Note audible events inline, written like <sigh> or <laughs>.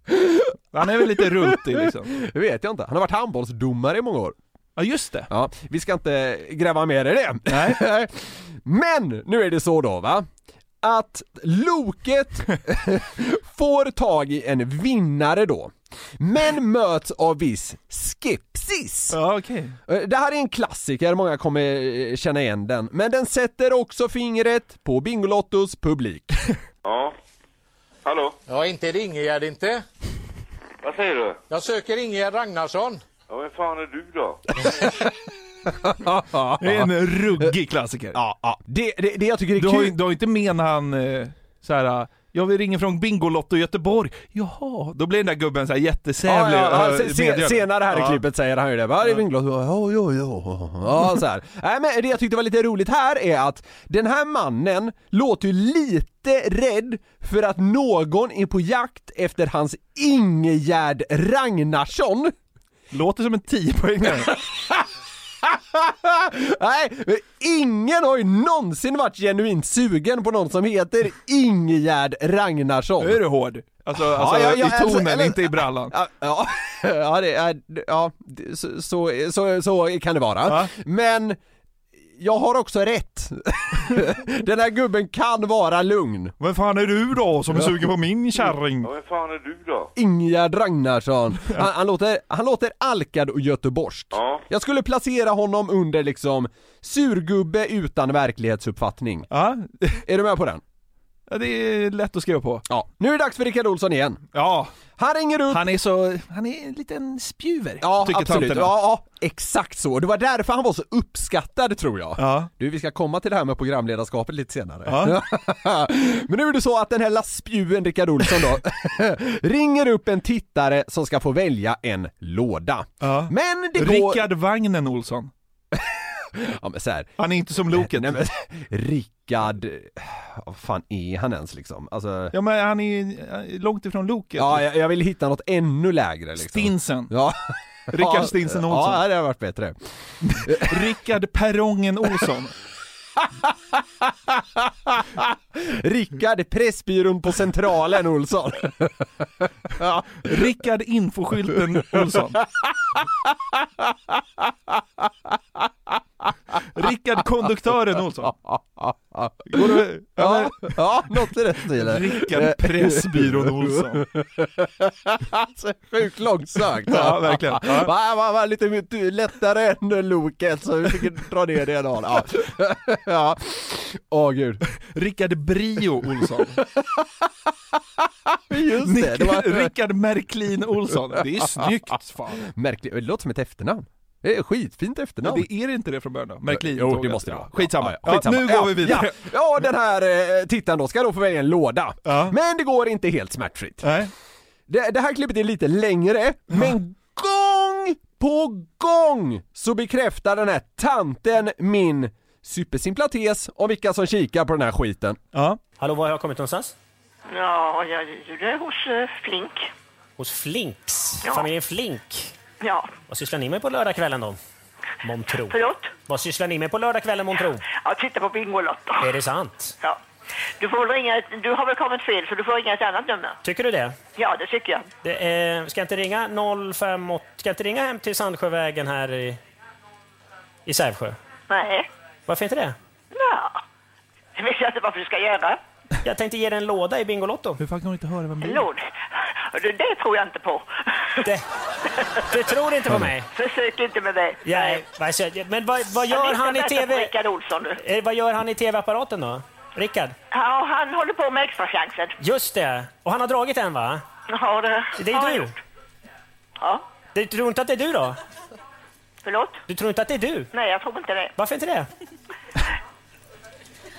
Han är väl lite runtig liksom. Det vet jag inte. Han har varit handbollsdomare i många år. Ja, just det. Ja, vi ska inte gräva mer i det. Nej. <laughs> Men nu är det så då va, att Loket <laughs> får tag i en vinnare då. Men möts av viss skepsis. Ja, okej. Eh, Det här är en klassiker, många kommer eh, känna igen den. Men den sätter också fingret på Bingolottos <laughs> publik. Ja. Hallå? Ja, inte är det Ingegärd inte. Vad säger du? Jag söker Ingegärd Ragnarsson. Ja, vem fan är du då? Det är en ruggig klassiker. Ja, ja. Det, det, det jag tycker är du kul... Har, ju- du har ju inte menat han eh, så här. eh, Jag vill ringa från Bingolotto i Göteborg. Jaha, då blir den där gubben så här jättesävlig. Ja, ja, eh, ja. Se- se- medgörlig. senare här Ja. i klippet säger han ju det. Bara, "Det är Winglott." Ja, ja, ja. Ja, så här. Nej, men det jag tyckte var lite roligt här är att den här mannen låter ju lite rädd för att någon är på jakt efter hans Ingegärd Ragnarsson. Låter som en 10-poängare. Ah, Nej, men ingen har ju någonsin varit genuint sugen på någon som heter Ingegärd Ragnarsson. Nu <laughs> är du hård. Alltså, Ja, alltså ja, ja, i tonen, alltså, eller- inte i brallan. Ja, ja, <laughs> ja, det är, ja det- så, så, så, så kan det vara. Men jag har också rätt. <laughs> Den här gubben kan vara lugn. Vem fan är du då som är sugen på min kärring? Ja, vem fan är du då? Ingegärd Ragnarsson. Han, han, låter, han låter alkad och göteborgsk. Ja. Jag skulle placera honom under liksom surgubbe utan verklighetsuppfattning. Är du med på den? <laughs> Ja, det är lätt att skriva på. Ja. Nu är det dags för Rickard Olsson igen. Ja. Han ringer upp. Han är så, han är en liten spjuver. Ja, tycker absolut. tanterna. Ja, ja, exakt så. Det var därför han var så uppskattad tror jag. Ja. Du, vi ska komma till det här med programledarskapet lite senare. Ja. <laughs> Men nu är det så att den här lastspjuen Rickard Olsson då, <laughs> ringer upp en tittare som ska få välja en låda. Men det går... Rickard Vagnen Olsson. Ja, men så här. Han är inte som Loket. Nej, men, <laughs> Rickard... Vad fan är han ens liksom? Alltså... Ja men han är ju eh, långt ifrån Loket. Ja, jag, jag vill hitta något ännu lägre liksom. Stinsen. Ja. <laughs> Rickard Stinsen Olsson. Ja, det har varit bättre. Rickard Perrongen <laughs> Olsson. Rickard Pressbyrån på Centralen Olsson. ja. Rickard Infoskylten Olsson. Rickard Konduktören Olsson. Går du, Ja, eller? ja, något i den stilen. Rickard Pressbyrån Olsson. Alltså, <laughs> sjukt långsökt. Ja, verkligen. Ja. <laughs> Va, va, va, lite mycket lättare än loket så vi fick dra ner det en aning. Ja. <laughs> Ja. Åh gud. Rickard Brio <laughs> Olsson. Just det, det var... Rickard Märklin Olsson. Det är snyggt fan. Märkligt, det låter som ett efternamn. Det är ett skitfint Men efternamn. det är det inte det från början då? Märklin? Jo, tog det jag. måste det vara. Skitsamma. Ja, ja, skitsamma. Ja, nu går vi vidare. Ja, ja den här eh, tittaren då ska då få välja en låda. Men det går inte helt smärtfritt. Det, det här klippet är lite längre, men gång på gång så bekräftar den här tanten min supersimpla tes om vilka som kikar på den här skiten. Hallå, var har jag kommit någonstans? Ja, jag gjorde hos eh, Flink. Hos Flinks. Ja. Familjen Flink. Ja, Vad sysslar ni med på lördagskvällen då? Montro. förlåt? Vad sysslar ni med på lördagskvällen Montro? Jag tittar på Bingolotto. Är det sant? Ja. Du får väl ringa, ett- du har väl kommit fel så du får ringa ett annat nummer. Tycker du det? Ja, det tycker jag. det är, ska jag inte ringa 058? Ska jag inte ringa hem till Sandsjövägen här i, i Sävsjö? Nej, Varför inte det? ja. Det vet jag inte varför du ska göra. Jag tänkte ge dig en låda i Bingolotto. Hur fan kan hon inte höra vem det är? Lån. Det, det tror jag inte på. Det, du tror inte på mig? Försök inte med det. Ja, men vad, vad Jag gör vet han i Eh. inte att jag TV? Rickard Olsson nu. Eh, Vad gör han i TV-apparaten då? Rickard? Ja, han håller på med extra chansen. Just det. Och han har dragit en va? Ja, det, Det har är han du? gjort. Ja. Du tror inte att det är du då? Förlåt? Du tror inte att det är du? Nej, jag tror inte det. Varför inte det?